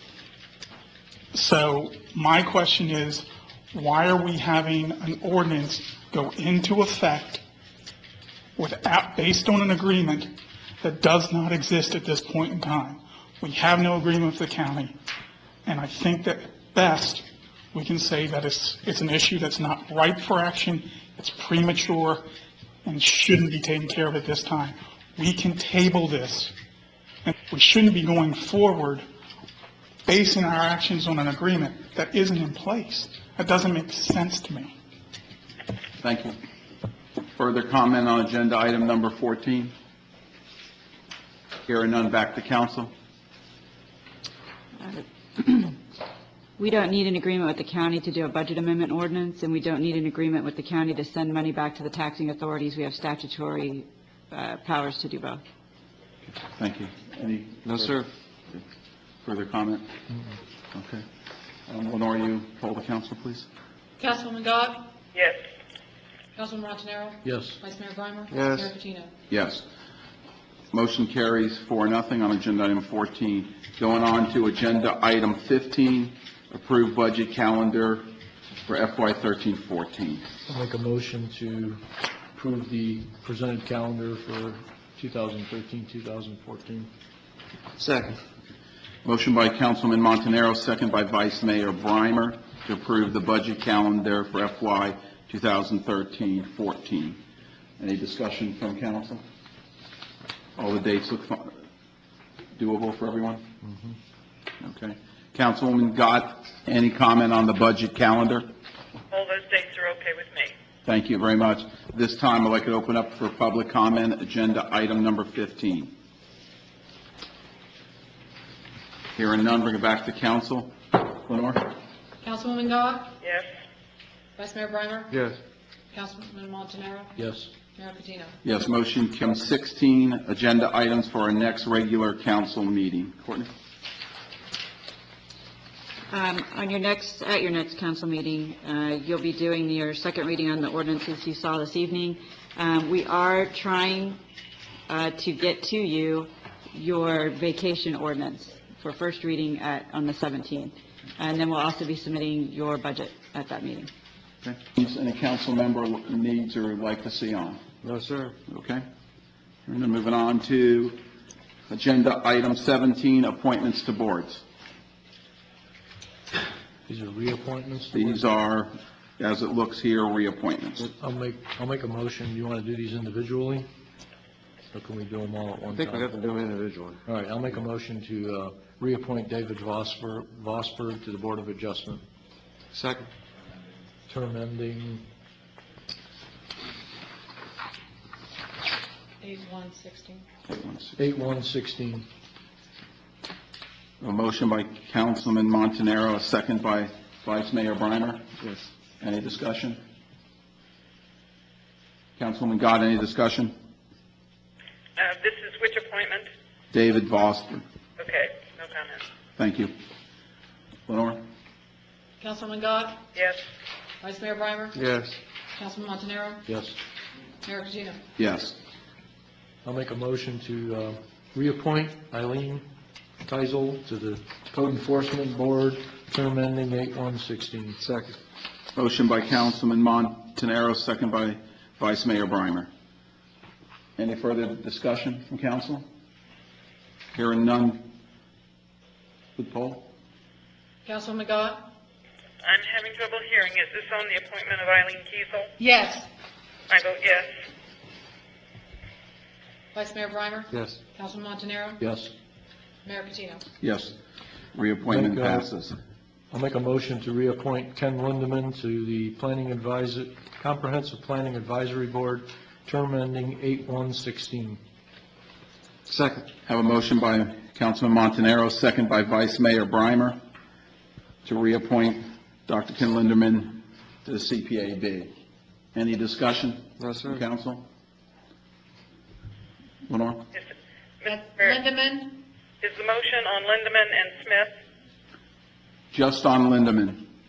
So my question is, why are we having an ordinance go into effect without, based on an agreement that does not exist at this point in time? We have no agreement with the county, and I think that best, we can say that it's, it's an issue that's not ripe for action, it's premature, and shouldn't be taken care of at this time. We can table this, and we shouldn't be going forward basing our actions on an agreement that isn't in place. That doesn't make sense to me. Thank you. Further comment on agenda item number 14? Hearing none, back to council. We don't need an agreement with the county to do a budget amendment ordinance, and we don't need an agreement with the county to send money back to the taxing authorities. We have statutory uh, powers to do both. Thank you. Any? No, sir. Further comment? Okay. Um, Lenore, you poll the council, please. Councilwoman Dodd? yes, Councilman Montanaro? Yes. Vice Mayor Breimer? Yes. Mayor Patino? Yes. Motion carries four, nothing on agenda item 14. Going on to agenda item 15, approved budget calendar for FY 13-14. I'll make a motion to approve the presented calendar for 2013, 2014. Second. Motion by Councilman Montanaro, second by Vice Mayor Breimer, to approve the budget calendar for FY 2013-14. Any discussion from council? All the dates look fi- doable for everyone? Okay. Councilwoman Gott, any comment on the budget calendar? all those dates are okay with me. Thank you very much. This time, I'd like to open up for public comment, agenda item number 15. Hearing none, bring it back to council. Lenore? Councilwoman Dodd? Yes, Vice Mayor Breimer? Yes. Councilman Montanaro? Yes. Mayor Patino? Yes, motion comes 16, agenda items for our next regular council meeting. Courtney? Um, On your next, at your next council meeting, uh, you'll be doing your second reading on the ordinances you saw this evening. Um, We are trying uh, to get to you your vacation ordinance for first reading at, on the 17th. And then we'll also be submitting your budget at that meeting. Okay. Any council member needs or would like to see on? No, sir. Okay. Hearing none, moving on to agenda item 17, appointments to boards. These are reappointments? These are, as it looks here, reappointments. I'll make, I'll make a motion. You want to do these individually? Or can we do them all at I one think we have time? to do them individually. All right, I'll make a motion to uh, reappoint David Vosper, Vosper to the Board of Adjustment, Second. term ending, 8116. Wait one second. 8/1/16. A motion by Councilman Montanaro, a second by Vice Mayor Breimer. Yes. Any discussion? Councilwoman Gott, any discussion? uh, this is which appointment? David Vosper, Okay, no comment. thank you. Lenore? Councilwoman Dodd? Yes, Vice Mayor Breimer? Yes. Councilman Montanaro? Yes. Mayor Patino? Yes. I'll make a motion to uh, reappoint Eileen Keisel to the Code Enforcement Board, term ending 8/1/16. Second. Motion by Councilman Montanaro, second by Vice Mayor Breimer. Any further discussion from council? Hearing none. Good poll? Councilwoman Dodd? I'm having trouble hearing. Is this on the appointment of Eileen Kiesel? Yes. I vote yes. Vice Mayor Breimer? Yes. Councilman Montanaro? Yes. Mayor Patino? Yes. Reappointment Thank God. passes. I'll make a motion to reappoint Ken Lindeman to the Planning Advisor, Comprehensive Planning Advisory Board, term ending 8/1/16. Second. Have a motion by Councilman Montanaro, second by Vice Mayor Breimer, to reappoint Dr. Ken Linderman to the CPAB. Any discussion? No, sir. Council? Lenore? Is, Mr. Mayor, Lindemann? is the motion on Lindemann and Smith, Just on Linderman,